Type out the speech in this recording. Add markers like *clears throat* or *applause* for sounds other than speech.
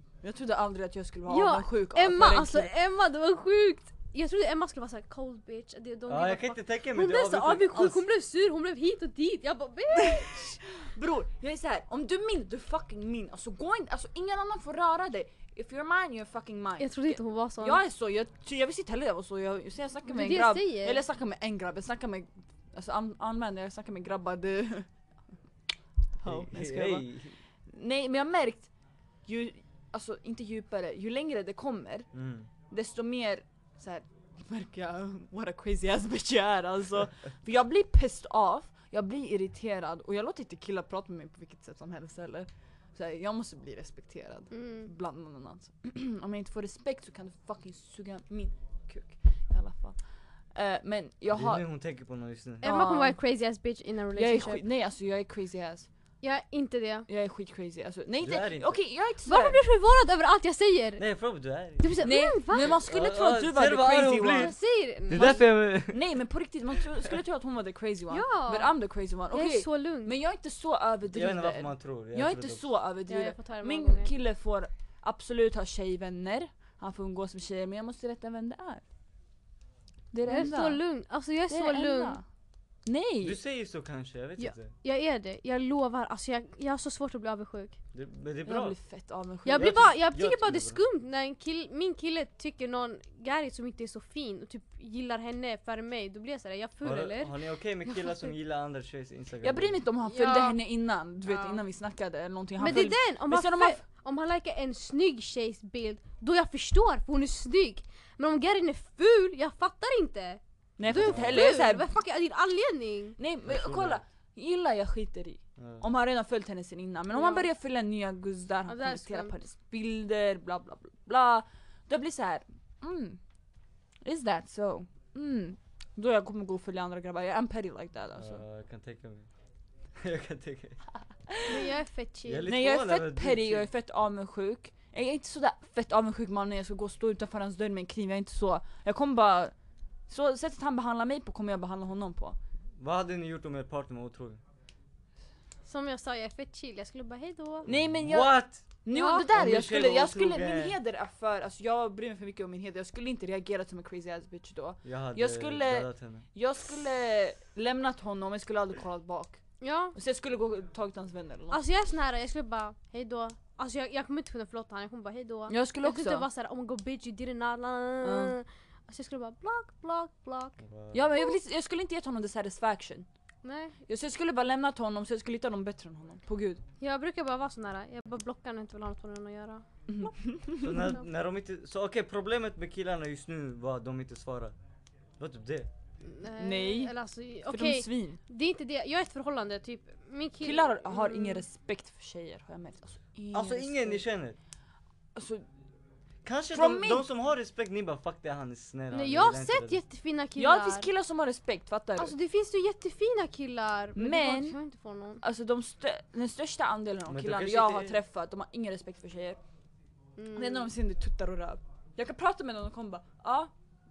jag trodde aldrig att jag skulle vara Ja, avundsjuk av- Emma, för en alltså kille. Emma det var sjukt! Jag trodde Emma skulle vara såhär cold bitch, det, de Ja jag kan inte tänka mig Hon det Alltså. blev så avundsjuk, alls. hon blev sur, hon blev hit och dit, jag bara "Babe." Bror, jag är såhär, om du är min, du är fucking min. Alltså gå inte, alltså ingen annan får röra dig. If you're mine, you're fucking mine. Jag trodde inte hon var sån Jag är så, jag, ty- jag visste inte heller jag var så. Jag, så jag snackar Det är med en det jag grabb, säger. eller jag snackar med en grabb, jag snackar med, alltså an, använder, jag snackar med grabbar. Det... *laughs* Oh, Hej, jag skojar bara. hej. Nej men jag har märkt, ju, alltså inte djupare, ju längre det kommer Mm. desto mer så här, märker jag what a crazy ass bitch jag är alltså. För jag blir pissed off, jag blir irriterad och jag låter inte killar prata med mig på vilket sätt som helst heller. Så här, jag måste bli respekterad. mm. Bland annat. *clears throat* Om jag inte får respekt så kan du fucking suga min kuk. I alla fall. Eh, men jag Det är har... nu hon tänker på någon just nu. Emma Ja. kommer vara en crazy ass bitch in a Jag är relationship Jag skit, är, nej alltså jag är crazy ass. inte det Jag är skit crazy. Alltså, nej Du är inte, inte. okej jag är inte Varför sådär. blir du förvånad över allt jag säger? Nej Frobo du är Du blir såhär, Nej, nej, men Men va? man skulle tro att du Ja, var ser the du vad arg crazy hon blir? one. Jag säger Det är nej. därför jag... Nej men på riktigt, man tro, skulle tro att hon var the crazy one. But Ja, I'm the crazy one. jag Okej, är så lugn Men jag är inte så Jag vet inte överdriven. varför man tror. Jag är tror inte det- så ja, jag överdriven. får ta det många Min gånger. kille får absolut ha tjejvänner, han får umgås med tjejer men jag måste veta vem det är. Det är det Jag är enda. så lugn, alltså jag är Det är så det lugn enda. Nej! Du säger så kanske, jag vet Ja. inte. Jag är det, jag lovar, alltså jag, jag har så svårt att bli avundsjuk Det, men det är jag bra. blir fett avundsjuk. Jag, Jag blir ty- bara, jag, jag tycker bara det är tycker skumt när en kill, min kille tycker någon gärig som inte är så fin och typ gillar henne före mig, då blir jag såhär, är jag full Har, eller? har ni okej med killar som gillar andra tjejers instagram? bryr mig inte om han följde Ja. henne innan, du vet Ja. innan vi snackade eller någonting. Han Men det följde- är den! Om Men han, sen om om, han han om han likar en snygg tjejs bild, då jag förstår för hon är snygg! Men om gärin är ful, jag fattar inte! Nej jag Du fattar är inte heller. Jag är ful! så här, Vad fuck är din anledning? nej men Jag tror kolla, det. gillar jag skiter i. Ja. Om han redan följt henne sen innan. Men om Ja. han börjar följa nya guzzar, han Ja, det här är kommenterar på skumt. hennes bilder, bla bla bla bla. Då blir det så här. Mm. Is that so? Mm. Då jag kommer gå och följa andra grabbar, jag är en petty like that alltså. Ja, jag kan tänka mig. *laughs* jag kan tänka mig. Men jag är fett chill. Jag är lite Nej jag är förvånad över fett att du petty, inte- jag är fett avundsjuk. Jag är inte sådär fett avundsjuk man när jag ska gå och stå utanför hans dörr med en kniv, jag är inte så. Jag kommer bara... Så sättet han behandlar mig på kommer jag behandla honom på. Vad hade ni gjort om er partner var otrogen? Som jag sa, jag är fett chill, jag skulle bara hejdå. Nej men jag... What? Nu, Ja. det där Om jag min tjej skulle, var jag skulle, otrogen. min heder är för, alltså jag bryr mig för mycket om min heder, jag skulle inte reagera som en crazy ass bitch då. Jag hade Jag skulle- dödat henne. Jag skulle lämnat honom, jag skulle aldrig kollat bak. Ja, Så jag skulle gå och tagit hans vänner eller något. alltså jag är sån här, jag skulle bara hejdå. Alltså jag, jag kommer inte kunna förlåta honom, jag kommer bara hejdå. Alltså, Jag skulle Jag skulle inte också. vara såhär oh my god bitch you didn't know. Mm. Alltså jag skulle bara block, block, block. Ja, men jag, vill, inte- jag skulle inte gett honom the satisfaction. Nej. Jag, så jag skulle bara lämnat honom så jag skulle hitta någon bättre än honom. På gud. Jag brukar bara vara sån där, jag bara blockar när jag inte vill ha något med den att göra. Så när, när de inte, så okej problemet med killarna just nu var att de inte svarar. Det var typ det. Eh, Nej. Eller alltså, okej, För de är svin. det är inte det. Jag är i ett förhållande, typ. Min kille, Killar har, har Mm. ingen respekt för tjejer har jag märkt. Alltså ingen, Alltså ingen ni respekt. känner. alltså, Kanske Från de, min- de som har respekt, ni bara fuck det han är snäll. han Nej, jag har gillar inte sett det där." jättefina killar. Ja det finns killar som har respekt, fattar du? Alltså Alltså, det finns ju jättefina killar. Men, det är bara att Men- jag inte får någon. Alltså, de stö- den största andelen av Men de killarna kanske jag inte har är- träffat, de har ingen respekt för tjejer. Mm. Det enda de ser det är tuttar och röv. Jag kan prata med dem och de kommer bara ja.